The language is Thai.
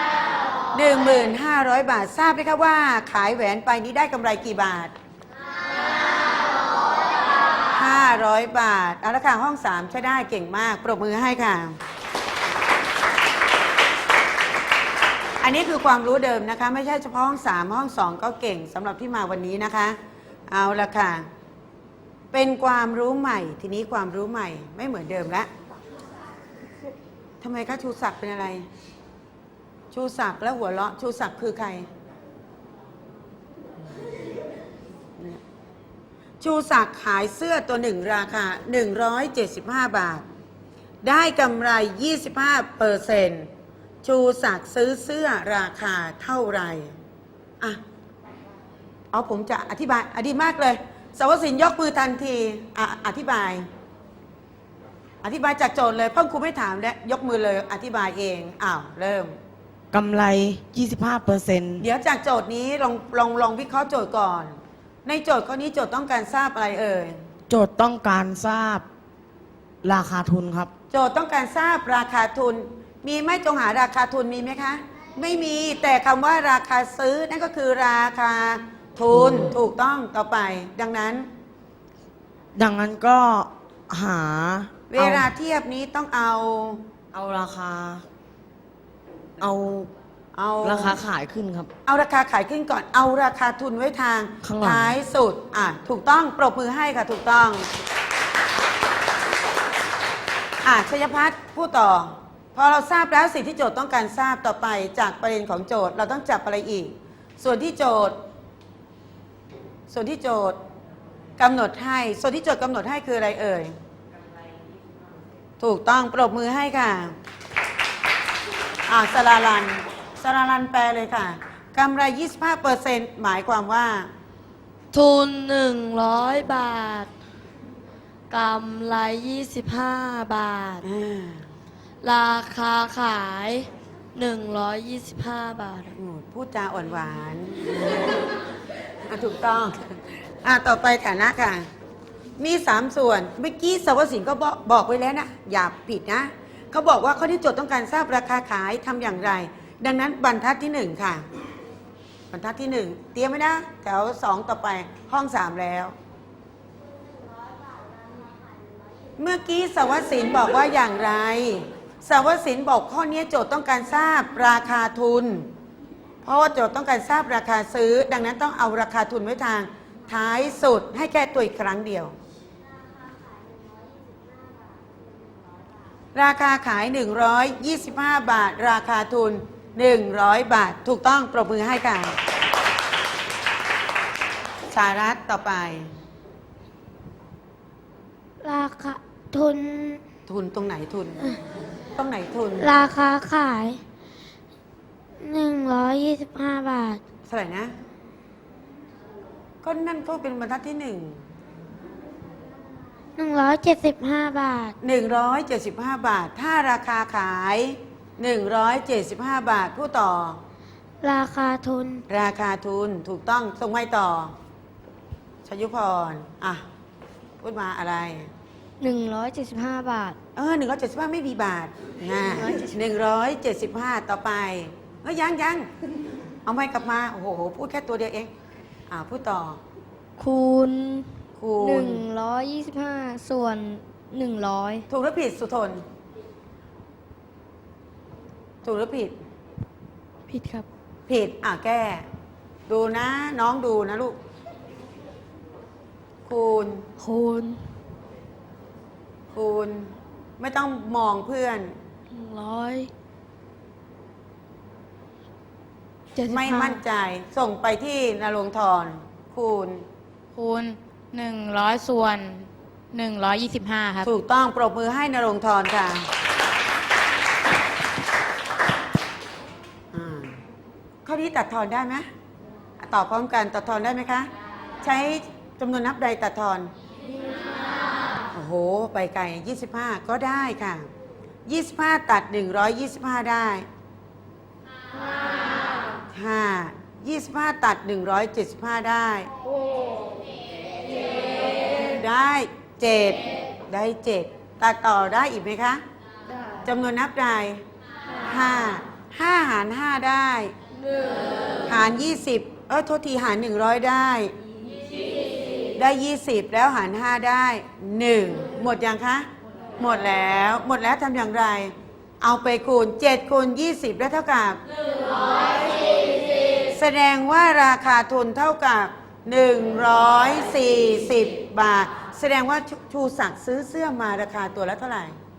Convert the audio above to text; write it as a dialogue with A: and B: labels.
A: หนึ่งหมื่นห้าร้อยบาททราบไหมคะว่าขายแหวนไปนี้ได้กำไรกี่บาทห้าร้อยบาท เอาละค่ะ ห้องสามใช้ได้เก่งมาก ปรบมือให้ค่ะ อันนี้คือความรู้เดิมนะคะ ไม่ใช่เฉพาะห้องสามห้องสองก็เก่งสำหรับที่มาวันนี้นะคะ เอาละค่ะ เป็นความรู้ใหม่ ทีนี้ความรู้ใหม่ไม่เหมือนเดิมแล้วทำไมคะชูศักดิ์เป็นอะไร ชูศักดิ์แล้วหัวเราะ ชูศักดิ์คือใคร ชูศักดิ์ขายเสื้อตัวหนึ่งราคา 175 บาท ได้กำไร 25เปอร์เซนต์ชูศักดิ์ซื้อเสื้อราคาเท่าไหร่อะเอาผมจะอธิบายอดีมากเลยสวสินยกมือทันทีอะอธิบาย อธิบายจากโจทย์เลยเพิ่งครูไม่ถามแล้วยกมือเลยอธิบายเองอ้าวเริ่ม
B: กำไร 25เปอร์เซ็นต์
A: เดี๋ยวจากโจทย์นี้ลองลองลองวิเคราะห์โจทย์ก่อน ในโจทย์ข้อนี้โจทย์ต้องการทราบอะไรเอ่ย
B: โจทย์ต้องการทราบราคาทุนครับ
A: โจทย์ต้องการทราบราคาทุน มีไหมจงหาราคาทุนมีไหมคะ ไม่มีแต่คำว่าราคาซื้อนั่นก็คือราคาทุนถูกต้องต่อไป ดังนั้น
B: ดังนั้นก็หา
A: เวลาเทียบนี้ต้องเอา
B: เอาราคา เอา
A: เอา
B: ราคาขายขึ้นครับ
A: เอาราคาขายขึ้นก่อน เอาราคาทุนไว้ทาง
B: ข้างหลัง
A: ท้ายสุด อะ ถูกต้อง ปรบมือให้ค่ะ ถูกต้อง อะชัยพัฒน์พูดต่อ พอเราทราบแล้วสิ่งที่โจทย์ต้องการทราบต่อไปจากประเด็นของโจทย์ เราต้องจับอะไรอีก ส่วนที่โจทย์ ส่วนที่โจทย์กำหนดให้ ส่วนที่โจทย์กำหนดให้คืออะไรเอ่ย ถูกต้อง ปรบมือให้ค่ะ อ่าสลาลันสลาลันแปลเลยค่ะกำไร 25%หมายความว่า
C: ทุนหนึ่งร้อยบาท กำไรยี่สิบห้าบาท
A: อ่า
C: ราคาขายหนึ่งร้อยยี่สิบห้าบาท
A: อืมพูดจาอ่อนหวานอะถูกต้องอะต่อไปฐานะค่ะ มีสามส่วน เมื่อกี้สวสินก็บอกบอกไว้แล้วนะ อย่าผิดนะ เขาบอกว่าข้อที่โจทย์ต้องการทราบราคาขายทำอย่างไร ดังนั้นบรรทัดที่หนึ่งค่ะ บรรทัดที่หนึ่งเตรียมไว้นะ แถวสองต่อไปห้องสามแล้ว เมื่อกี้สวัสดินบอกว่าอย่างไร สวัสดินบอกข้อนี้โจทย์ต้องการทราบราคาทุน เพราะว่าโจทย์ต้องการทราบราคาซื้อ ดังนั้นต้องเอาราคาทุนไว้ทาง ท้ายสุดให้แก้ตัวอีกครั้งเดียว ราคาขาย 125 บาท ราคาทุน 100 บาท ถูกต้องปรบมือให้ค่ะ สารัตต่อไป
D: ราคาทุน
A: ทุนตรงไหนทุน ตรงไหนทุน
D: ราคาขายหนึ่งร้อยยี่สิบห้าบาท
A: เท่าไหร่นะ ก็นั่นก็เป็นบรรทัดที่หนึ่ง
D: หนึ่งร้อยเจ็ดสิบห้าบาท
A: 175 บาท ถ้าราคาขาย 175 บาท ผู้ต่อ
D: ราคาทุน
A: ราคาทุนถูกต้องส่งไว้ต่อ ชยุพร อะ พูดมาอะไร
C: หนึ่งร้อยเจ็ดสิบห้าบาท
A: เออหนึ่งร้อยเจ็ดสิบห้าไม่มีบาทนะหนึ่งร้อยเจ็ดสิบห้าต่อไปเอ้ยยังยังเอาไม่กลับมา โอ้โห พูดแค่ตัวเดียวเอง อ่าพูดต่อ
C: คูณ
A: คู
C: หนึ่
A: ณ
C: งร้อยยี่สิบห้าส่วนหนึ่งร้อย
A: ถูกหรือผิดสุทน ถูกหรือผิด
C: ผิดครับ
A: ผิด อะแก้ ดูนะ น้องดูนะลูก คูณ
C: คูณ
A: คูณ ไม่ต้องมองเพื่อน
C: หนึ่งร้อยเจ็ดสิบ
A: ไม่
C: ห้า
A: มั่นใจ ส่งไปที่นรงธรคูณ
E: คูณ หนึ่งร้อยส่วนหนึ่งร้อยยี่สิบห้าครับ
A: ถูกต้องปรบมือให้นรงธรค่ะอ่าข้อนี้ตัดทอนได้ไหมตอบพร้อมกันตัดทอนได้ไหมคะ ใช้จำนวนนับใดตัดทอนโอ้โห ไปไกล25 ก็ได้ค่ะ 25 ตัด 125 ได้5 25 ตัด 175 ได้ ได้เจ็ดได้เจ็ดตัดต่อได้อีกไหมคะจำนวนนับได้ห้าห้าหารห้าได้หารยี่สิบเออโทษทีหารหนึ่งร้อยได้ ได้ยี่สิบแล้วหารห้าได้หนึ่งหมดยังคะ หมดแล้ว หมดแล้วทำอย่างไร เอาไปคูณเจ็ดคูณยี่สิบได้เท่ากับแสดงว่าราคาทุนเท่ากับ 140 บาท แสดงว่าชชูศักดิ์ซื้อเสื้อมาราคาตัวละเท่าไหร่